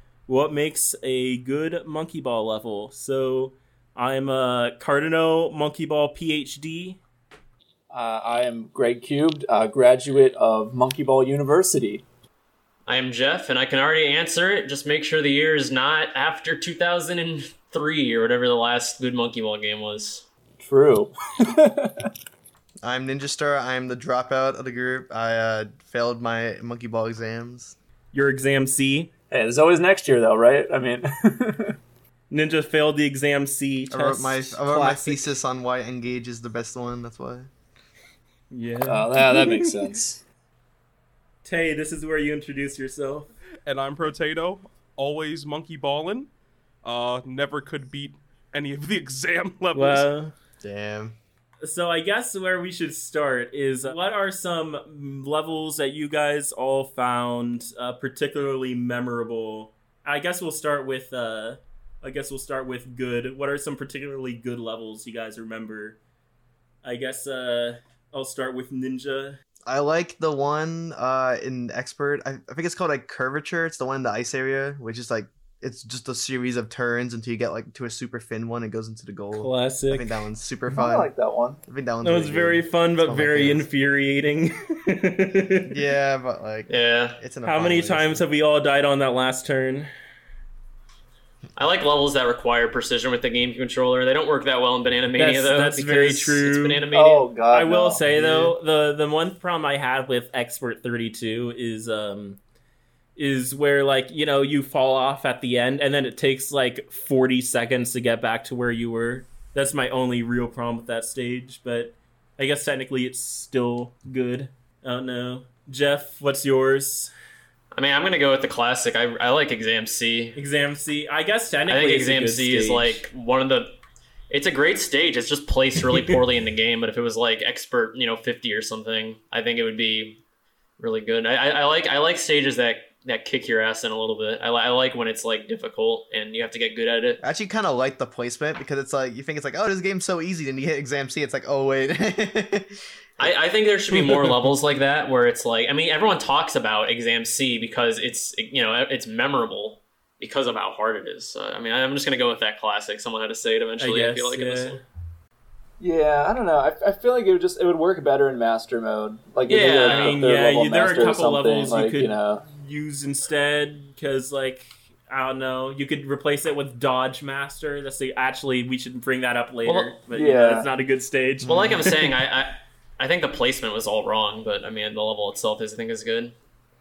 what makes a good monkey ball level. So I'm a Cardinal monkey ball PhD. Uh, I am Greg Cubed, a graduate of Monkey Ball University. I am Jeff, and I can already answer it. Just make sure the year is not after 2003 or whatever the last good monkey ball game was. True. I'm Ninja Star. I'm the dropout of the group. I uh, failed my monkey ball exams. Your exam C. Hey, there's always next year, though, right? I mean, Ninja failed the exam C. I wrote my test. I wrote my Classic. thesis on why Engage is the best one. That's why. Yeah. uh, yeah, that makes sense. Tay, this is where you introduce yourself. and I'm Protato, always monkey ballin'. Uh, never could beat any of the exam levels. Well, Damn. so I guess where we should start is uh, what are some levels that you guys all found uh, particularly memorable? I guess we'll start with. Uh, I guess we'll start with good. What are some particularly good levels you guys remember? I guess uh, I'll start with Ninja. I like the one uh, in Expert. I, I think it's called like Curvature. It's the one in the ice area, which is like it's just a series of turns until you get like to a super thin one. and goes into the goal. Classic. I think that one's super fun. I like that one. I think that one's That was very good. fun, but one of my very infuriating. Yeah, but like Yeah, it's an. How many times have we all died on that last turn? I like levels that require precision with the game controller. They don't work that well in Banana Mania That's- though. that's very true. It's Banana Mania. Oh God, I will no. say though, the the one problem I had with Expert 32 is um is where like, you know, you fall off at the end and then it takes like 40 seconds to get back to where you were. That's my only real problem with that stage, but I guess technically it's still good. I don't know. Jeff, what's yours? I mean, I'm gonna go with the classic. I, I like Exam C. Exam C. I guess technically, I think Exam good C is like one of the. It's a great stage. It's just placed really poorly in the game. But if it was like expert, you know, 50 or something, I think it would be really good. I, I, I like I like stages that that kick your ass in a little bit. I, I like when it's like difficult and you have to get good at it. I actually kind of like the placement because it's like you think it's like oh this game's so easy, then you hit Exam C, it's like oh wait. I, I think there should be more levels like that where it's like I mean everyone talks about exam C because it's you know it's memorable because of how hard it is. So, I mean I'm just gonna go with that classic. Someone had to say it eventually. I, guess, feel like in this yeah. one. Yeah, I don't know. I, I feel like it would just it would work better in master mode. Like Yeah, did, I mean, yeah, you- there are a couple something, levels you like, could- know. use instead because like I don't know. You could replace it with Dodge Master. That's the actually we should bring that up later. Well, but yeah, yeah. it's not a good stage. Well, like I'm saying, I, I I think the placement was all wrong, but I mean the level itself is I think is good.